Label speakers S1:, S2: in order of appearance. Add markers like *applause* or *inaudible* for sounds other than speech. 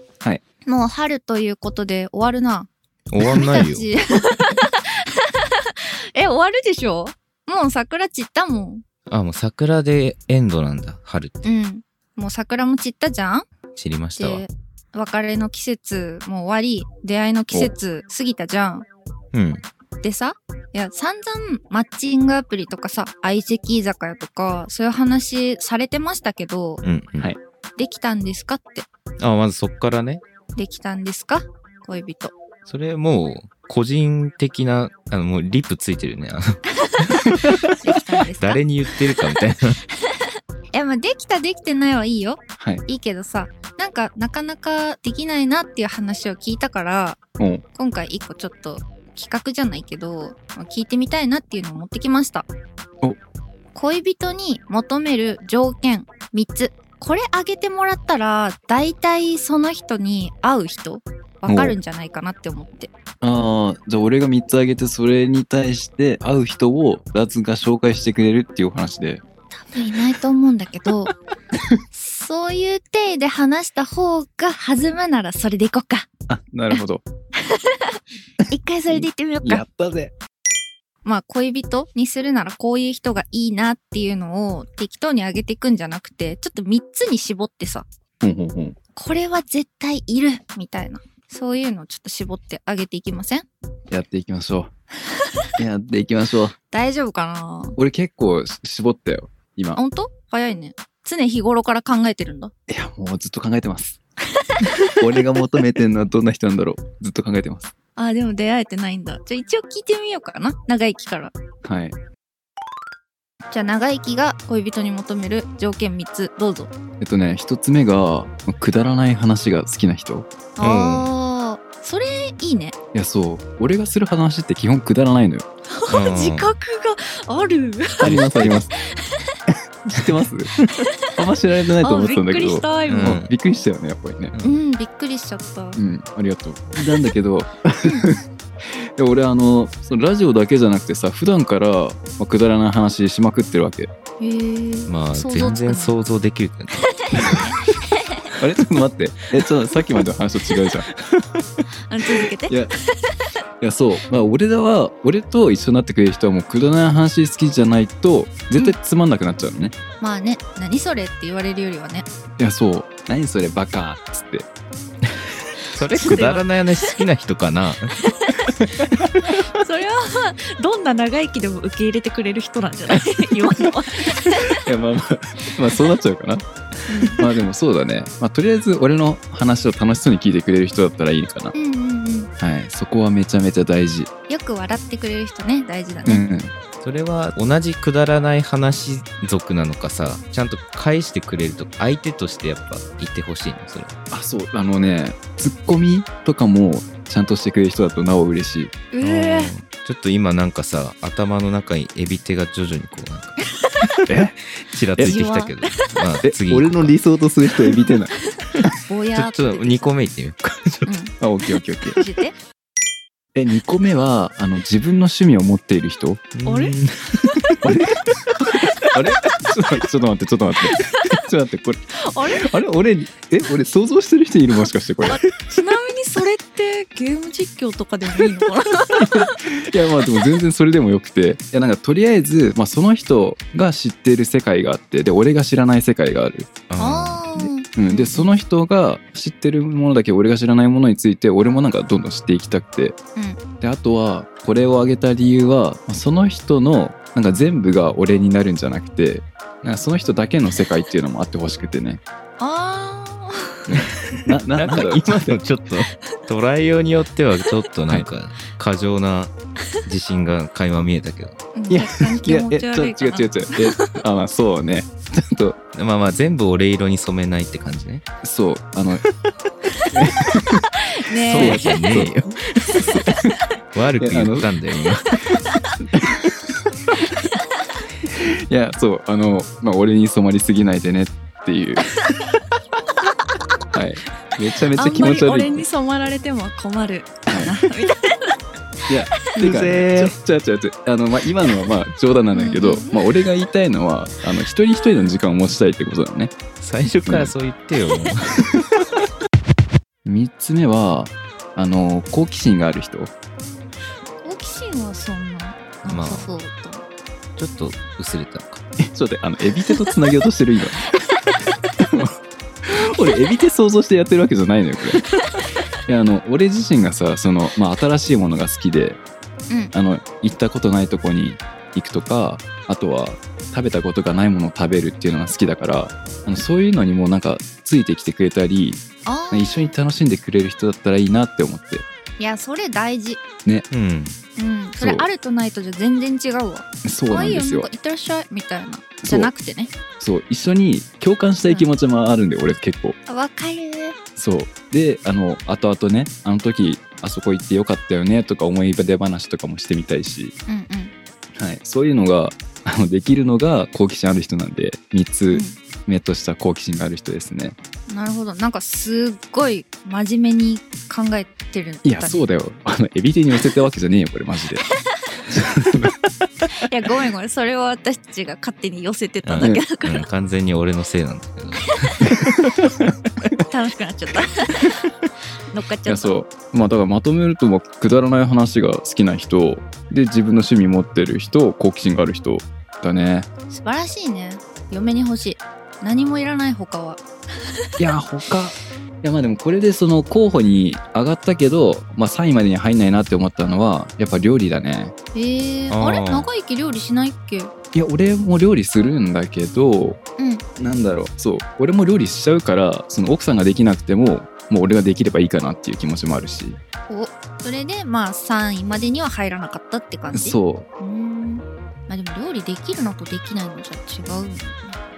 S1: はい
S2: もう春ということで終わるな。
S1: 終わんない
S2: 私た
S1: よ。 *laughs*
S2: ちえ、終わるでしょもう桜散ったもん。
S1: あ、もう桜でエンドなんだ。春って
S2: うん。もう桜も散ったじゃん
S1: 知りましたわ
S2: で。、別れの季節も終わり、出会いの季節過ぎたじゃん。
S1: うん。
S2: でさ、いや、散々マッチングアプリとかさ、相席居酒屋とか、そういう話されてましたけど、
S1: うん、うん。
S3: はい
S2: できたんですかって。
S1: あ、まずそっからね。
S2: できたんですか恋人。
S1: それもう、個人的な、あの、もうリップついてる
S2: *laughs*
S1: ね。あの
S2: できたんですか
S1: 誰に言ってるか
S2: *laughs*
S1: みたいな。
S2: いや、まあ、できたできてないはいいよ。
S3: はい。
S2: いいけどさ、なんか、なかなかできないなっていう話を聞いたから、
S3: もう、
S2: 今回一個ちょっと企画じゃないけど、まあ聞いてみたいなっていうのを持ってきました。
S3: お
S2: 恋人に求める条件3つ。これあげてもらったら、大体その人に会う人、わかるんじゃないかなって思って。
S3: ああ、じゃあ俺が3つあげて、それに対して会う人を脱が紹介してくれるっていうお話で。
S2: 多分いないと思うんだけ *laughs* ど、そういう体で話した方が弾むならそれでいこうか。
S3: あ、なるほど。
S2: 一回それでいってみようか。
S3: *laughs* やったぜ。
S2: まあ恋人にするならこういう人がいいなっていうのを適当に上げていくんじゃなくて、ちょっと3つに絞ってさ、
S3: ほんほんほん。
S2: これは絶対いるみたいな。そういうのをちょっと絞ってあげていきません
S3: やっていきましょ *laughs* う。やっていきましょう。
S2: 大丈夫かな
S3: 俺結構し絞ったよ、今。
S2: 本当早いね。常日頃から考えてるんだ。
S3: いや、もうずっと考えて *laughs* ます。俺が求めてんのはどんな人なんだろう。ずっと考えてます。
S2: あーでも出会えてないんだ。じゃあ一応聞いてみようかな。長生きから。
S3: はい。
S2: じゃあ長生きが恋人に求める条件3つ、どうぞ。
S3: えっとね、一つ目が、くだらない話が好きな人。
S2: ああ、それいいね。
S3: いや、そう。俺がする話って基本くだらないのよ。
S1: うん
S2: 自覚がある。
S3: あります、あります。 *laughs* 知ってますあんま知られてないと思ってたんだけど。
S2: あびっくりした今。
S1: う
S3: うんびっくりしたよね、やっぱりね。
S2: うん、びっくりしちゃった。
S3: うん、ありがとう。なんだけ *laughs* ど、いや俺あのそのラジオだけじゃなくてさ普段から、まあくだらない話しまくってるわけ
S2: へえ。
S1: まあ、
S2: 想像つかない
S1: 全然想像できるけどね。
S3: あれちょっ *laughs* と待ってえちょっとさっきまでの話と違うじゃん
S2: あ続けて
S3: い。やいやそう、まあ、俺らは俺と一緒になってくれる人はもうくだらない話好きじゃないと絶対つまんなくなっちゃうのね、
S2: まあね、何それって言われるよりは *laughs* ね。
S3: いやそう何それバカっつって
S1: それくだらない話好きな人
S2: *laughs*
S1: かな。
S2: それは、どんな長生きでも受け入れてくれる人なん *laughs* じゃない今のは。
S3: いやまあまあまあそうなっちゃうかなまあでもそうだね、まあ、とりあえず俺の話を楽しそうに聞いてくれる人だったらいいかな
S2: うんうんうん。
S3: はいそこはめちゃめちゃ大事
S2: よく笑ってくれる人ね、大事だ
S3: う
S2: ね。
S3: ん
S1: それは同じくだらない話族なのかさ、ちゃんと返してくれると相手としてやっぱいてほしいの、それ。
S3: あそうあのねツッコミとかもちゃんとしてくれる人だとなお嬉しい
S2: うえ
S1: うんちょっと今なんかさ、頭の中にエビ手が徐々にこうなんか、
S3: え
S1: ちらついてきたけど。まあ
S3: え
S1: 次行こ
S3: 俺
S1: うか。
S3: の理想とする人エビてない *laughs*
S2: ぼやー
S1: ちょっと2個目いってみようか。ちょっ
S2: う
S3: あオッケーオッケーオッケー
S2: ん。教えて。
S3: え2個目はあの自分の趣味を持っている人 *laughs*
S1: と
S2: あれ
S1: うん
S3: あれち *laughs* ょっと待ってちょっと待ってちょっ *laughs* と待ってちょっと待ってこれ
S2: *laughs* あれ
S3: あれ俺にえ俺想像してる人いるもしかしてこれ
S2: ちなみにそれってゲーム実況とかでもいいのかない
S3: やまあでも全然それでもよくていやなんかとりあえず、まあ、その人が知ってる世界があってで俺が知らない世界がある、
S1: あ
S2: *laughs* あー
S3: うん、でその人が知ってるものだけ俺が知らないものについて俺もなんかどんどん知っていきたくて、であとはこれを挙げた理由はまあその人のなんか全部が俺になるんじゃなくてなんかその人だけの世界っていうのもあってほしくてね
S2: あ
S3: な
S1: ー
S3: な
S1: な
S3: な
S1: ん
S3: ん
S1: か
S3: だろう
S1: 今のちょっと、トライ用によってはちょっとなんか、過剰な自信が垣間見えたけど。
S2: ーうん
S3: いや
S2: 若干
S3: い
S2: 気
S3: や
S2: 持
S3: え
S2: ち
S3: ちょ
S2: 悪いうか
S3: 違
S2: な。
S3: 違う違うえあまあそうねちょっと
S1: まあまあ全部俺色に染めないって感じね。
S3: そうあの
S1: そう
S2: ね
S1: じゃね *laughs* えよ。悪く言ったんだよ今。
S3: いやそうあの、まあ、俺に染まりすぎないでねっていう *laughs* はいめちゃめちゃ気持ち悪い
S2: 染まられても困る。
S3: はい
S2: みたい
S3: いやてか
S1: うぜ
S3: ちょちょちょちょあの、まあ、今のはまあ冗談なんだけど、まあ、俺が言いたいのはあの一人一人の時間を持ちたいってことだね
S1: 最初からそう言ってよ。
S3: 3つ目はあの好奇心がある人
S2: 好奇心はそんななさそうと思う、
S1: ちょっと薄れたか。
S3: えちょっと待ってあのエビ手とつなげようとし
S2: *laughs*
S3: てる今俺エビ手想像してやってるわけじゃないのよこれいやあの俺自身がさその、まあ、新しいものが好きで
S2: うん
S3: あの行ったことないとこに行くとかあとは食べたことがないものを食べるっていうのが好きだからあのそういうのにもなんかついてきてくれたり
S2: あー
S3: 一緒に楽しんでくれる人だったらいいなって思って
S2: いやそれ大事
S1: うん。
S2: うんそれ
S3: そう
S2: あるとないとじゃ全然違うわ
S3: そう
S2: 可
S3: なん
S2: 愛い
S3: で
S2: よな
S3: す
S2: ん
S3: よ
S2: かいってらっしゃいみたいなじゃなくてね
S3: そう一緒に共感したい気持ちもあるんで俺結構
S2: あわかる
S3: そうであの後々ねあの時あそこ行ってよかったよねとか思い出話とかもしてみたいし、
S2: うんうん
S3: はい、そういうのがあのできるのが好奇心ある人なんで3つ目とした好奇心がある人ですね、
S2: うんなるほどなんかすっごい真面目に考えてるんだね
S3: いやそうだよあのエビ手に寄せたわけじゃねえよこれマ *laughs* ジで
S2: いやごめんごめんそれは私たちが勝手に寄せてただけだか
S1: うん、完全に俺のせいなんだけど。
S2: ら楽しくなっちゃっ
S3: *laughs*
S2: た乗っかっ
S3: い
S2: ちゃ
S3: や
S2: った
S3: そうまあだからまとめるとまあくだらない話が好きな人で自分の趣味持ってる人好奇心がある人だね
S2: 素晴らしいね嫁に欲しい何もいらない他はい
S3: や他いやまあでもこれでその候補に上がったけど、まあ、3位までに入んないなって思ったのはやっぱ料理だね
S2: えー、
S1: あー
S2: あれ長生き料理しないっけ
S3: いや俺も料理するんだけど
S2: うん
S3: なんだろうそう俺も料理しちゃうからその奥さんができなくてももう俺ができればいいかなっていう気持ちもあるし
S2: おそれでまあ3位までには入らなかったって感じう
S3: そ
S2: ーんまあでも料理できるのとできないのじゃ違うんだね